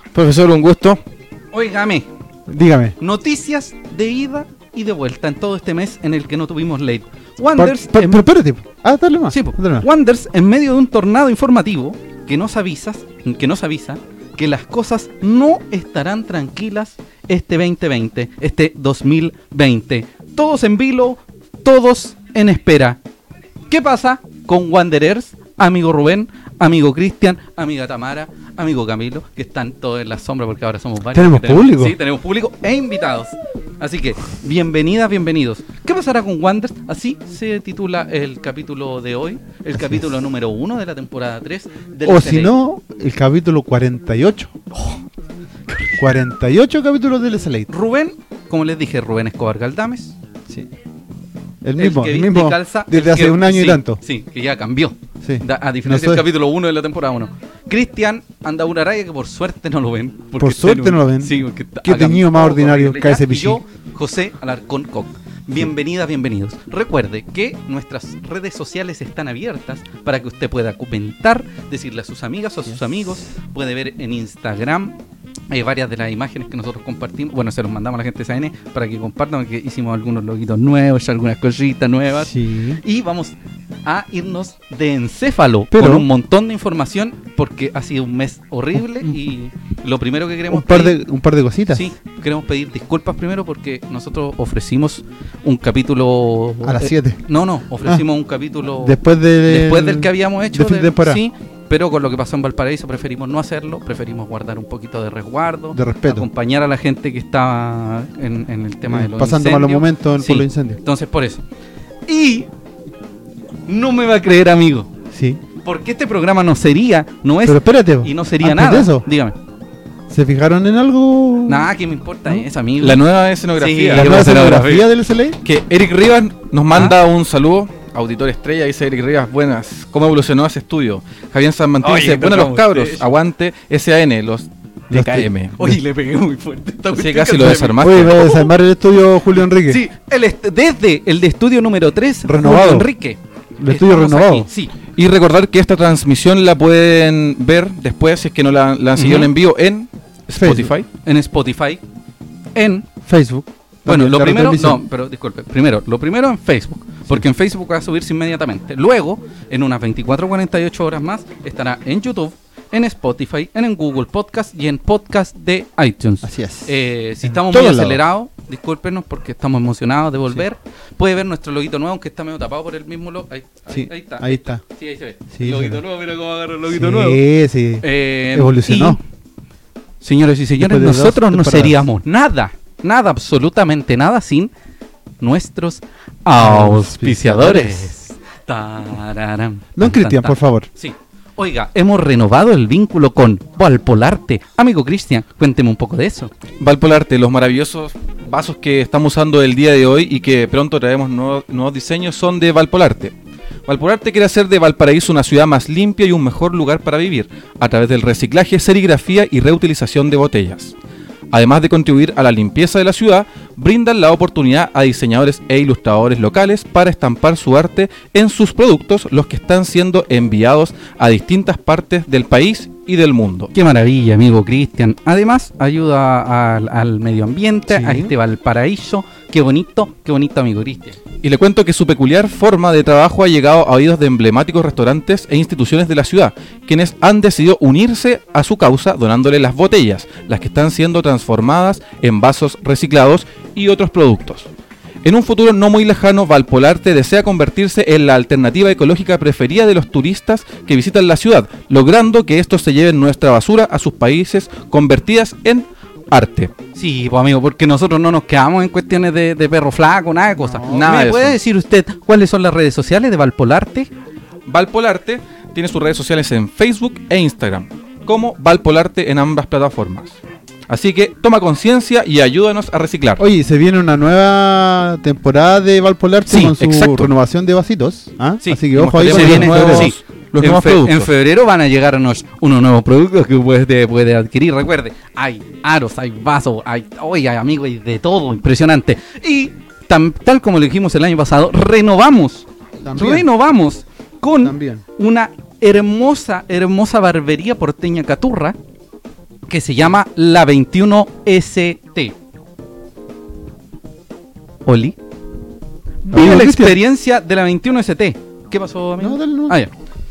Profesor, un gusto. óigame, Dígame. noticias de ida y de vuelta en todo este mes en el que no tuvimos late. Pa- Wanderers pa- en- pero espérate. Ah, dale más. Sí, po. dale más. Wanders, en medio de un tornado informativo que nos avisas, que nos avisa que las cosas no estarán tranquilas este 2020, este 2020. Todos en vilo, todos en espera. ¿Qué pasa con Wanderers, amigo Rubén, amigo Cristian, amiga Tamara, amigo Camilo, que están todos en la sombra porque ahora somos varios? Tenemos que público. Sí, tenemos público e invitados. Así que, bienvenidas, bienvenidos. ¿Qué pasará con Wanderers? Así se titula el capítulo de hoy, el capítulo número uno de la temporada 3. O si no, el capítulo 48. 48 capítulos del SLA. Rubén, como les dije, Rubén Escobar Galdames. Sí. El mismo, que el, viste mismo. calza, el desde hace que- un año sí, y tanto. Sí, que ya cambió. Sí. Da- a diferencia No del soy- capítulo 1 de la temporada 1. Cristian anda una raya que por suerte no lo ven. porque Por está en suerte no lo ven. Sí, porque está- Qué ha cambiado teñido más ordinario horrible. que ese Y pichín. Yo, José Alarcón Coc. Bienvenidas, bienvenidos. Recuerde que nuestras redes sociales están abiertas para que usted pueda comentar, decirle a sus amigas o a sus amigos. Puede ver en Instagram hay varias de las imágenes que nosotros compartimos. Bueno, se los mandamos a la gente de SAN para que compartan, porque hicimos algunos loguitos nuevos, ya algunas cositas nuevas. Sí. Y vamos a irnos de encéfalo Pero- con un montón de información porque ha sido un mes horrible y lo primero que queremos Un par, pedir- de, un par de cositas. sí, queremos pedir disculpas primero porque nosotros ofrecimos un capítulo A las eh, 7. No, no, ofrecimos un capítulo Después del, después del que habíamos hecho de fin de del- temporada. sí, pero con lo que pasó en Valparaíso preferimos no hacerlo, preferimos guardar un poquito de resguardo, De respeto. Mm, acompañar a la gente que está en, en el tema de los Pasando malos incendios. momentos Sí. por los incendios. Entonces, por eso. Y no me va a creer, amigo. Sí. Porque este programa no sería, no es Pero espérate. Pues, y no sería antes de nada. eso. Dígame. ¿Se fijaron en algo? Nada, que me importa ¿No? es, amigo? La nueva Sí, escenografía. ¿La qué nueva Ah. buena escenografía del SLA? Que Eric Rivas nos manda un saludo. Auditor estrella, dice Eric Rivas, buenas. ¿Cómo evolucionó ese estudio? Javier San Martín Oye, dice, pero buenas los como cabros, ustedes. aguante SAN, los Los DKM. Oye, le pegué muy fuerte. Esta Sí, cuestión casi que lo se me- desarmaste. Oye, va a desarmar el estudio Julio Enrique. Sí, el est- desde el de estudio número 3, Renovado. Enrique. El estudio Estamos renovado. aquí, Sí, Y recordar que esta transmisión la pueden ver después, si es que no la, la han seguido Ujú. en vivo, en Facebook. Spotify. en Spotify, en Facebook. Bueno, También lo la primero, no, retransmisión. pero disculpe, primero, lo primero en Facebook, porque en Facebook va a subirse inmediatamente. Luego, en unas 24 48 horas más, estará en YouTube, en Spotify, en, en Google Podcast y en Podcast de iTunes. Así es. Eh, si En estamos muy todos lados. acelerados, discúlpenos porque estamos emocionados de volver. Puede ver nuestro loguito nuevo, aunque está medio tapado por el mismo logo. Ahí, ahí- Sí, ahí está. Ahí está. Sí, ahí se ve. Sí, El se loguito ve. nuevo, mira cómo agarra el loguito nuevo. Sí, sí. Eh, Evolucionó. y, señores y señores, Después de dos nosotros no temporadas. seríamos nada, nada, absolutamente nada sin nuestros auspiciadores. Tararán. Don Tan, tan, Cristian, tan. por favor. Sí. Oiga, hemos renovado el vínculo con Valpolarte. Amigo Cristian, cuénteme un poco de eso. Valpolarte, los maravillosos vasos que estamos usando el día de hoy y que pronto traemos nuevos, nuevos diseños son de Valpolarte. Valpolarte quiere hacer de Valparaíso una ciudad más limpia y un mejor lugar para vivir, a través del reciclaje, serigrafía y reutilización de botellas. Además de contribuir a la limpieza de la ciudad, brindan la oportunidad a diseñadores e ilustradores locales para estampar su arte en sus productos, los que están siendo enviados a distintas partes del país y del mundo. Qué maravilla, amigo Cristian. Además, ayuda al, al medio ambiente, Sí. a este Valparaíso. Qué bonito, qué bonito, amigo Cristian. Y le cuento que su peculiar forma de trabajo ha llegado a oídos de emblemáticos restaurantes e instituciones de la ciudad, quienes han decidido unirse a su causa donándole las botellas, las que están siendo transformadas en vasos reciclados y otros productos. En un futuro no muy lejano, Valpolarte desea convertirse en la alternativa ecológica preferida de los turistas que visitan la ciudad, logrando que estos se lleven nuestra basura a sus países convertidas en arte. Sí, pues amigo, porque nosotros no nos quedamos en cuestiones de, de perro flaco, nada de cosas. No, nada ¿Me de eso. puede decir usted cuáles son las redes sociales de Valpolarte? Valpolarte tiene sus redes sociales en Facebook e Instagram, como Valpolarte en ambas plataformas. Así que toma conciencia y ayúdanos a reciclar. Oye, se viene una nueva temporada de Valpolarte Sí, con su exacto. renovación de vasitos. ¿ah? Sí, Así que ojo ahí mostraremos con Se los viene- nuevos- sí. los en, nuevos fe- productos. en febrero van a llegarnos unos nuevos productos que puede, puede adquirir. Recuerde, hay aros, hay vasos, hay, oiga, amigo, hay de todo, impresionante. Y tam- tal como lo dijimos el año pasado, renovamos, También. renovamos con También. una hermosa, hermosa barbería porteña caturra que se llama La 21ST. Oli. Vive Amigo la Cristian. experiencia de la 21ST. ¿Qué pasó, amigo? No, dale, no. Ah, ya.